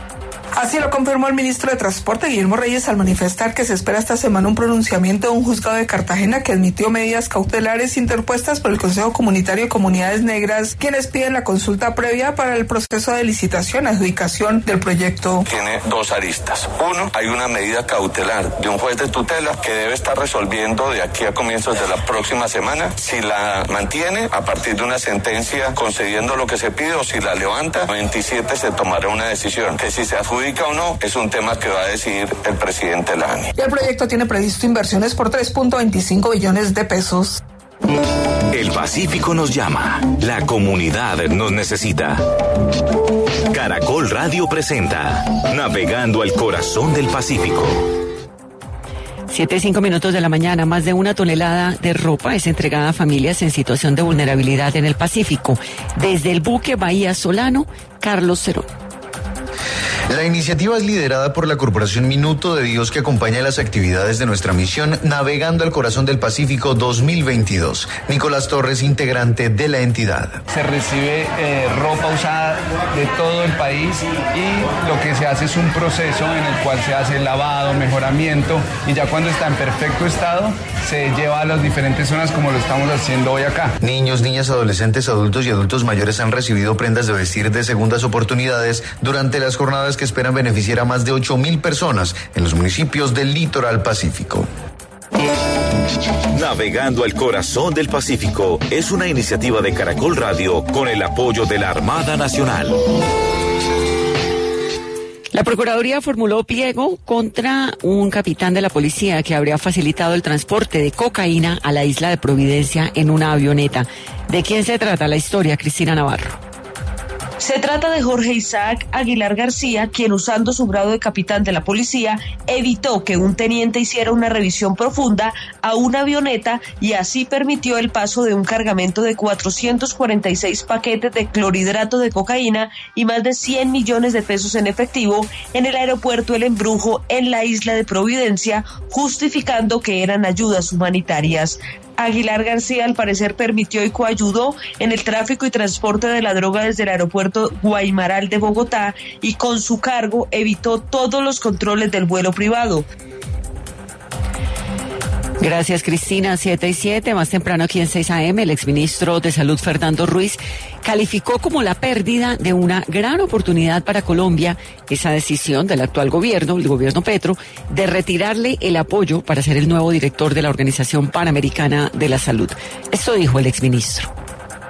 Así lo confirmó el ministro de Transporte, Guillermo Reyes, al manifestar que se espera esta semana un pronunciamiento de un juzgado de Cartagena que admitió medidas cautelares interpuestas por el Consejo Comunitario de Comunidades Negras, quienes piden la consulta previa para el proceso de licitación, adjudicación del proyecto. Tiene dos aristas. Uno, hay una medida cautelar de un juez de tutela que debe estar resolviendo de aquí a comienzos de la próxima semana si la mantiene a partir de una sentencia concediendo lo que se pide o si la levanta. El 27 se tomará una decisión que si se adjudica o no es un tema que va a decidir el presidente Lani. El proyecto tiene previsto inversiones por 3.25 billones de pesos. El Pacífico nos llama. La comunidad nos necesita. Caracol Radio presenta Navegando al corazón del Pacífico. Siete cinco minutos de la mañana, más de una tonelada de ropa es entregada a familias en situación de vulnerabilidad en el Pacífico. Desde el buque Bahía Solano, Carlos Cerón. La iniciativa es liderada por la Corporación Minuto de Dios que acompaña las actividades de nuestra misión Navegando al Corazón del Pacífico 2022. Nicolás Torres, integrante de la entidad. Se recibe eh, ropa usada de todo el país y lo que se hace es un proceso en el cual se hace lavado, mejoramiento y ya cuando está en perfecto estado se lleva a las diferentes zonas como lo estamos haciendo hoy acá. Niños, niñas, adolescentes, adultos y adultos mayores han recibido prendas de vestir de segundas oportunidades durante las jornadas que esperan beneficiar a más de 8 mil personas en los municipios del litoral pacífico. Navegando al corazón del Pacífico es una iniciativa de Caracol Radio con el apoyo de la Armada Nacional. La Procuraduría formuló pliego contra un capitán de la policía que habría facilitado el transporte de cocaína a la isla de Providencia en una avioneta. ¿De quién se trata la historia, Cristina Navarro? Se trata de Jorge Isaac Aguilar García, quien usando su grado de capitán de la policía evitó que un teniente hiciera una revisión profunda a una avioneta y así permitió el paso de un cargamento de 446 paquetes de clorhidrato de cocaína y más de 100 millones de pesos en efectivo en el aeropuerto El Embrujo en la isla de Providencia, justificando que eran ayudas humanitarias. Aguilar García al parecer permitió y coayudó en el tráfico y transporte de la droga desde el aeropuerto Guaymaral de Bogotá y con su cargo evitó todos los controles del vuelo privado. Gracias, Cristina. 7 y 7. Más temprano aquí en 6 AM, el exministro de Salud, Fernando Ruiz, calificó como la pérdida de una gran oportunidad para Colombia esa decisión del actual gobierno, el gobierno Petro, de retirarle el apoyo para ser el nuevo director de la Organización Panamericana de la Salud. Esto dijo el exministro